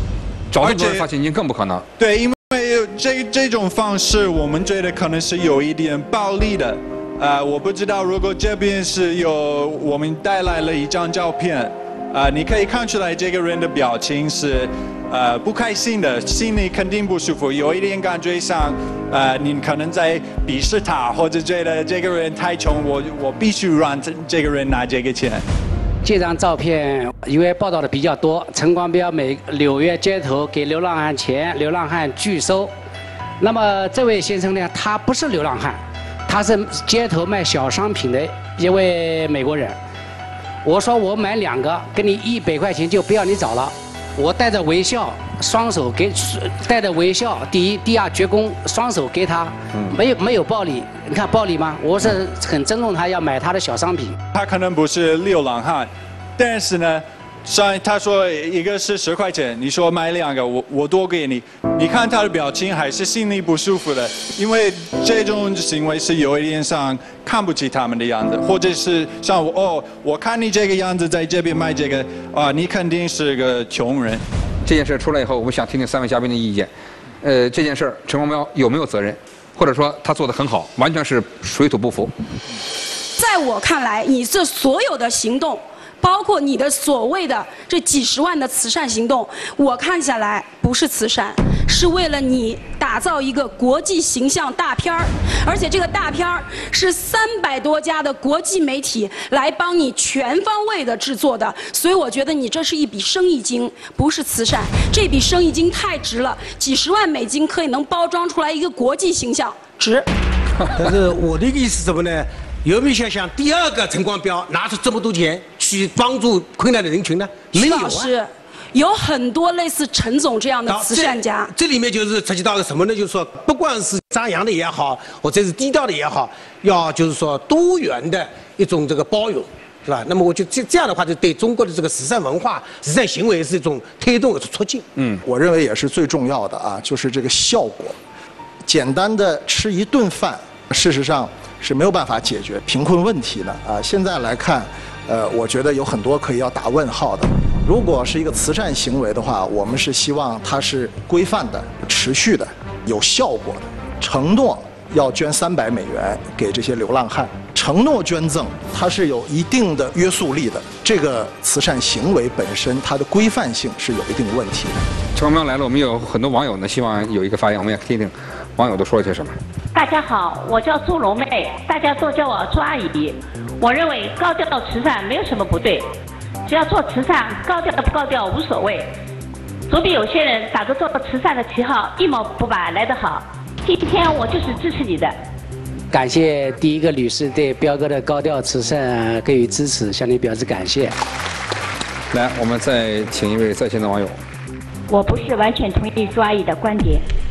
找很多人发现金更不可能。对，因为这这种方式，我们觉得可能是有一点暴力的。呃，我不知道，如果这边是有我们带来了一张照片，啊，你可以看出来这个人的表情是，呃，不开心的，心里肯定不舒服，有一点感觉像，呃，你可能在鄙视他，或者觉得这个人太穷，我我必须让这这个人拿这个钱。这张照片因为报道的比较多，陈光标每纽约街头给流浪汉钱，流浪汉拒收。那么这位先生呢，他不是流浪汉。他是街头卖小商品的一位美国人。我说我买两个，给你一百块钱就不要你找了。我带着微笑，双手给带着微笑，第一、第二鞠躬，双手给他，没有没有暴力。你看暴力吗？我是很尊重他，要买他的小商品。他可能不是流浪汉，但是呢。上他说一个是十块钱，你说买两个，我我多给你。你看他的表情还是心里不舒服的，因为这种行为是有一点像看不起他们的样子，或者是像我哦，我看你这个样子在这边卖这个啊，你肯定是个穷人。这件事出来以后，我们想听听三位嘉宾的意见。呃，这件事陈光标有没有责任，或者说他做的很好，完全是水土不服？在我看来，你这所有的行动。包括你的所谓的这几十万的慈善行动，我看下来不是慈善，是为了你打造一个国际形象大片儿，而且这个大片儿是三百多家的国际媒体来帮你全方位的制作的，所以我觉得你这是一笔生意经，不是慈善。这笔生意经太值了，几十万美金可以能包装出来一个国际形象，值。但是我的意思是什么呢？有没有想想第二个陈光标拿出这么多钱？去帮助困难的人群呢？没有啊，有很多类似陈总这样的慈善家。这里面就是涉及到了什么呢？就是说，不管是张扬的也好，或者是低调的也好，要就是说多元的一种这个包容，是吧？那么我就这这样的话，就对中国的这个慈善文化、慈善行为是一种推动和促进。嗯，我认为也是最重要的啊，就是这个效果。简单的吃一顿饭，事实上是没有办法解决贫困问题的啊。现在来看。呃，我觉得有很多可以要打问号的。如果是一个慈善行为的话，我们是希望它是规范的、持续的、有效果的。承诺要捐三百美元给这些流浪汉，承诺捐赠它是有一定的约束力的。这个慈善行为本身它的规范性是有一定问题的。陈光标来了，我们有很多网友呢，希望有一个发言，我们也听听网友都说了些什么。大家好，我叫朱龙妹，大家都叫我朱阿姨。我认为高调慈善没有什么不对，只要做慈善，高调不高调无所谓。总比有些人打着做慈善的旗号一毛不拔来得好。今天我就是支持你的。感谢第一个女士对彪哥的高调慈善给予支持，向你表示感谢。来，我们再请一位在线的网友。我不是完全同意朱阿姨的观点。